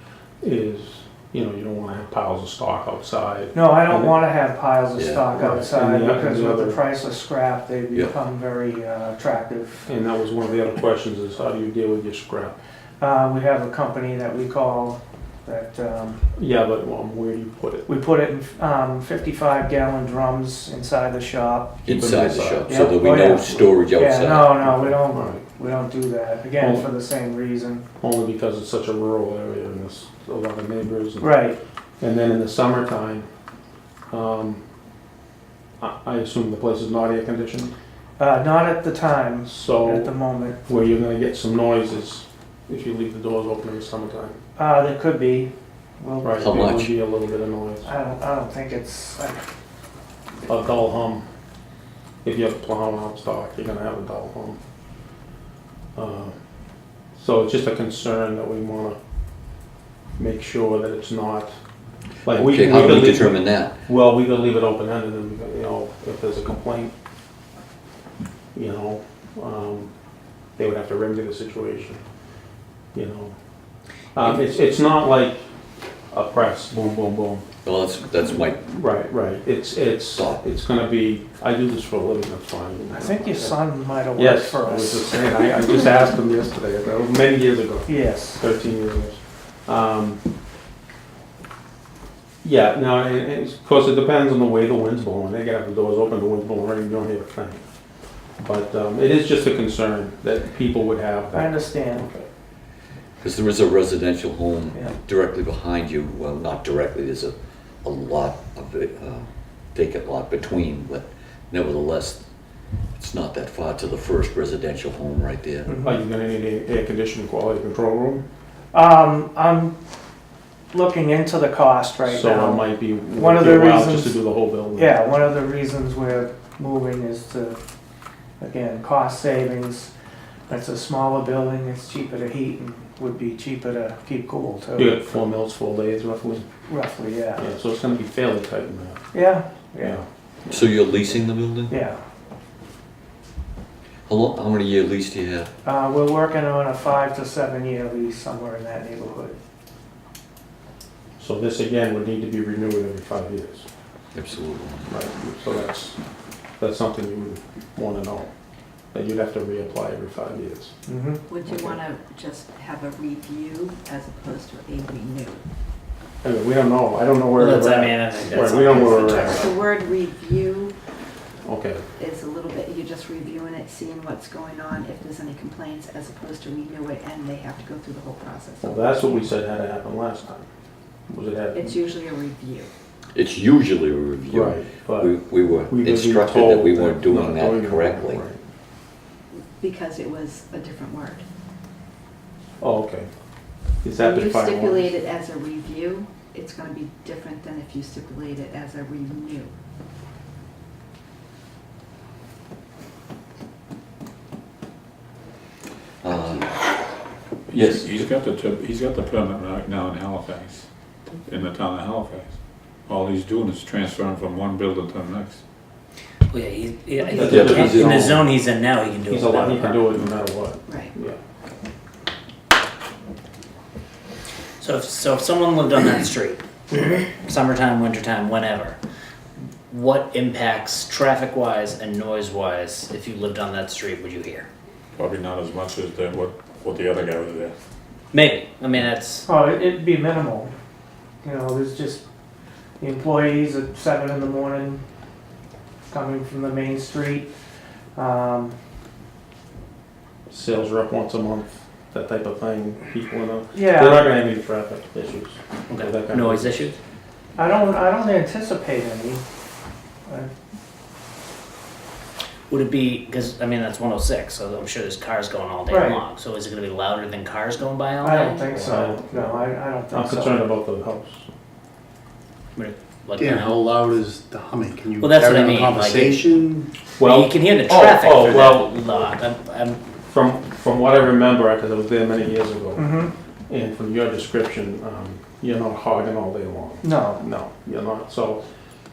is, you know, you don't wanna have piles of stock outside. No, I don't wanna have piles of Yeah, stock right. outside, And the- because the with the other- price of scrap, they Yeah. become very uh, attractive. And that was one of the other questions is how do you deal with your scrap? Uh, we have a company that we call, that, um, Yeah, but um, where do you put it? we put it in, um, fifty-five gallon drums inside the shop. Keep them inside the inside. shop, Yeah. so there'll be Oh, no yeah. storage Yeah, outside. no, no, we don't, Right. we don't do that, again, Well- for the same reason. Only because it's such a rural area and there's a lot of neighbors. and- Right, And then in the summertime, um, I, I assume the place is not air conditioned, uh, not at the time, at the so moment. where you're gonna get some noises if you leave the doors open in the summertime. Uh, there could be, well, Right, How there much? would be a little bit of noise, I don't, I don't think it's, I a dull hum. If you have plowing out stock, you're gonna have a dull hum. Uh, So it's just a concern that we wanna make sure that it's not, like, we, we Okay, how could do we leave, determine that? Well, we could leave it open-ended, and, you know, if there's a complaint, you know, um, they would have to remedy the situation, you know. Um, it's, it's not like a press, boom, boom, boom. Well, that's, that's my, Right, right, it's, it's, Stop. it's gonna be, I do this for a living, that's fine. I think your son might have worked Yes, for I was us. just saying, I, I just asked him yesterday, that was many years ago. Yes, 13 years. Um, yeah, now, and, and of course, it depends on the way the wind's blowing. They gotta have the doors open, the wind's blowing, right, you don't hear a thing. But, um, it is just a concern that people would have. I that- understand, Okay. because there is a residential home yeah. directly behind you, well, not directly, there's a, a lot of, uh, vacant lot between, but nevertheless, it's not that far to the first residential home right there. Mm-hmm. Are you gonna need a air conditioning quality control room? Um, I'm looking into the cost right So it now. might be, One one of of the the while just to reasons- do the whole building. Yeah, one of the reasons we're moving is to, again, cost savings. It's a smaller building, it's cheaper to heat and would be cheaper to keep cool You too, got four mills, four lathes roughly. roughly, yeah. Yeah, so it's gonna be fairly tight in there. Yeah, yeah, So you're leasing the building? yeah. How long, how many year lease do you have? Uh, we're working on a five to seven year lease somewhere in that neighborhood. So this again would need to be renewed every five years. Absolutely. Right, so that's, that's something you would wanna know, that you'd have to reapply every five years. Mm-hmm. Would you want to just have a review as opposed to a renew? I mean, we don't know, I don't know where Well, we're that's, I at. mean, I think that's. Right, we don't obvious wanna- in The word review Okay, is a little bit, you're just reviewing it, seeing what's going on, if there's any complaints, as opposed to renew it and they have to go through the whole well, process. that's what we said had to happen last time, was it It's happened? usually a review. It's usually a review. Right, but. We, we were we would be instructed that we told weren't not doing that it correctly. right. Because it was a different word. Oh, okay. Is that When the you final one? stipulate it as a review, it's going to be different than if you stipulate it as a renew. Uh, Yes. He's- He's got the, tip- he's got the permit right now in Halifax, in the town of Halifax. All he's doing is transferring from one building to the next. there. Well, Oh, yeah, he- yeah, I That's think Yeah, but he's in- in the in- zone he's in now, he can do it. He's allowed, he without can a do it no matter what, Right. yeah. permit. So if, so if someone lived on that street, summertime, wintertime, whenever, what impacts traffic-wise and noise-wise, if you lived on that street, would you hear? Probably not as much as the, what, what the other guy was there. Maybe, I mean, that's, Oh, it- it'd be minimal. You know, there's just the employees at seven in the morning coming from the main street. Um, Sales rep once a month, that type of thing, people, you know, they're yeah, not gonna have any traffic issues. That kind okay, of- noise issues? I don't, I don't anticipate any. I- Would it be, because, I mean, that's one oh six, so I'm sure there's cars going all day Right. long, so is it gonna be louder than cars going by all I don't day? think so. No, I, I don't I'm think concerned so. about the house. Like, you Dan, know? how loud is the humming? Can you Well, that's carry what I on a mean, like, it- Conversation? Well, Well, you can hear the oh, traffic oh, for well- that lot. I'm, I'm, from, from what I remember, because I was there many years ago, hmm And from your description, um, you're not hogging all day long. no. No, you're not. So